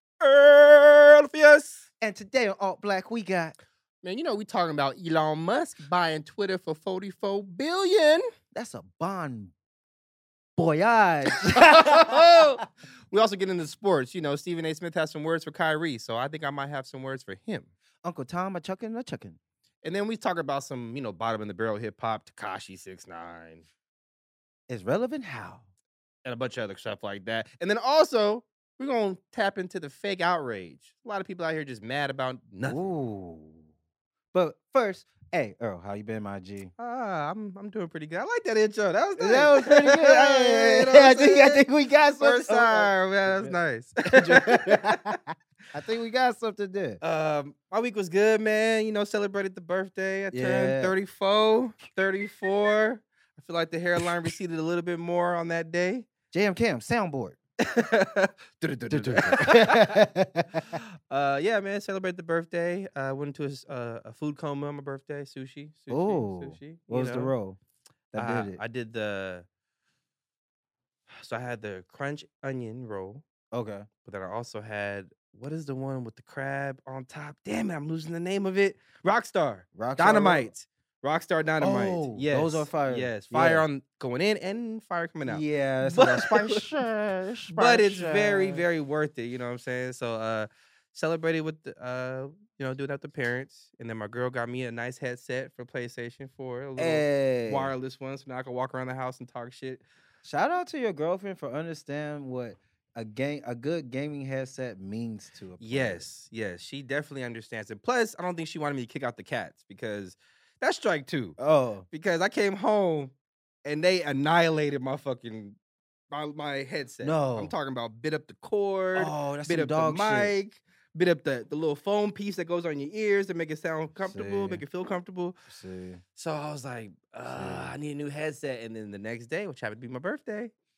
Earl Fierce. And today on Alt Black, we got, Man, you know we talking about Elon Musk buying Twitter for 44 billion. that's a Bon Voyage. we also get into sports. You know, Stephen A. Smith has some words for Kyrie, so I think I might have some words for him. Uncle Tom, a chuckin', a chuckin'. And then we talk about some, you know, bottom in the barrel hip hop, Takashi 69, Is relevant how? and a bunch of other stuff like that. And then also, we're gonna tap into the fake outrage. A lot of people out here just mad about nothing. Ooh. But first, hey, Earl, how you been, my G? Ah, I'm I'm doing pretty good. I like that intro. That was nice. That was pretty good. Hey, you know what I, I'm think, I saying? think we got oh, something. First time, man. That's nice. I think we got something there. um, my week was good, man. You know, celebrated the birthday. I turned Yeah. 34, 34. I feel like the hairline receded a little bit more on that day. JM Cam, soundboard. uh, yeah, man. Celebrate the birthday. uh, went into a, s- uh, a food coma on my birthday. Sushi. sushi Ooh, Sushi. you What was the know. role that Uh, did it? I did the. So I had the crunch onion roll. okay. but then I also had what is the one with the crab on top? Damn it, I'm losing the name of it. Rockstar, Rockstar Dynamite, Rockstar Dynamite. Oh, yes, those are fire. Yes, Yeah. fire on going in and fire coming out. Yeah, it's a But- little spicy, But it's very, spicy. very worth it. You know what I'm saying? So, uh, celebrated with the, uh, you know, doing that with the parents, and then my girl got me a nice headset for PlayStation 4, a little Hey, wireless one, so now I can walk around the house and talk shit. shout out to your girlfriend for understanding what a game, a good gaming headset means to a player. Yes, yes, she definitely understands it. Plus, I don't think she wanted me to kick out the cats because that's strike two. Oh, because I came home and they annihilated my fucking my, my headset. No. I'm talking about bit up the cord, oh, that's bit some up dog the shit. mic, bit up the, the little foam piece that goes on your ears to make it sound comfortable, See. make it feel comfortable. See, So I was like, uh, I need a new headset. And then the next day, which happened to be my birthday,